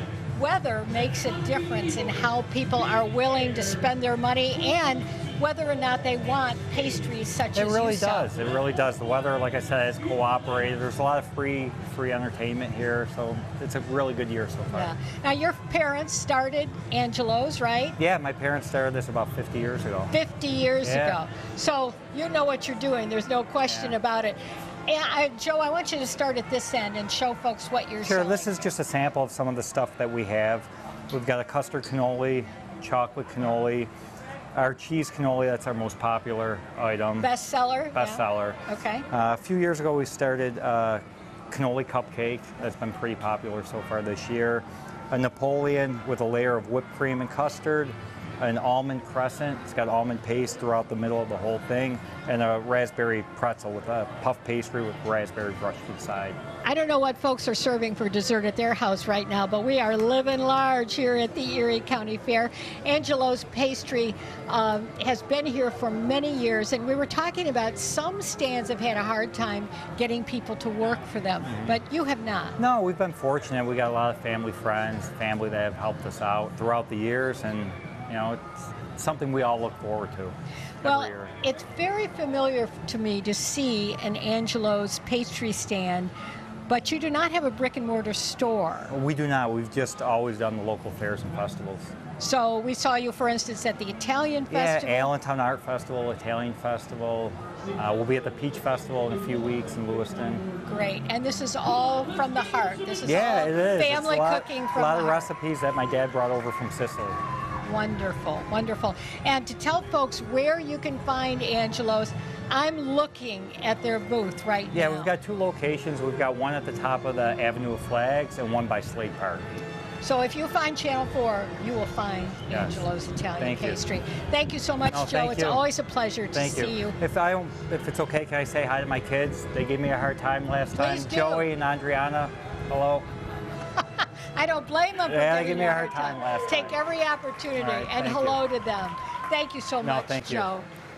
weather makes a difference in how people are willing to spend their money and whether or not they want pastries such It as really you sell. does. It really does. The weather, like I said, has cooperated. There's a lot of free free entertainment here, so it's a really good year so far. Yeah. Now, your parents started Angelo's, right? Yeah, my parents started this about 50 years ago. 50 years Yeah. ago. So you know what you're doing. There's no question Yeah. about it. And I, Joe, I want you to start at this end and show folks what you're Sure, selling. this is just a sample of some of the stuff that we have. We've got a custard cannoli, chocolate cannoli, our cheese cannoli, that's our most popular item. best bestseller. yeah. bestseller. Okay. Uh, a few years ago, we started uh, cannoli cupcake. That's been pretty popular so far this year. A Napoleon with a layer of whipped cream and custard. An almond crescent. It's got almond paste throughout the middle of the whole thing. And a raspberry pretzel with a puff pastry with raspberry brushed to the side. I don't know what folks are serving for dessert at their house right now, but we are living large here at the Erie County Fair. Angelo's Pastry um, has been here for many years, and we were talking about some stands have had a hard time getting people to work for them, Mm-hmm. but you have not. No, we've been fortunate. We got a lot of family friends, family that have helped us out throughout the years, and you know, it's something we all look forward to Well, year. it's very familiar to me to see an Angelo's pastry stand, but you do not have a brick and mortar store. We do not. We've just always done the local fairs and festivals. So we saw you, for instance, at the Italian Festival. Yeah, Allentown Art Festival, Italian Festival. Uh, we'll be at the Peach Festival in a few weeks in Lewiston. Great. And this is all from the heart. This is Yeah, all it is. It's family a lot, cooking A lot of heart. recipes that my dad brought over from Sicily. Wonderful, wonderful. And to tell folks where you can find Angelo's, I'm looking at their booth right Yeah, now. Yeah, we've got two locations. We've got one at the top of the Avenue of Flags and one by Slade Park. So if you find Channel 4, you will find Yes. Angelo's Italian Thank you. Pastry. Thank you so much, No, Joe. it's you. always a pleasure to Thank see you. If I don't, if it's okay, can I say hi to my kids? They gave me a hard time last Please time. do. Joey and Adriana. Hello. I don't blame them for Yeah, giving me a hard time last Take time. every opportunity right, and hello to them. Thank you so No, much, thank you. Joe.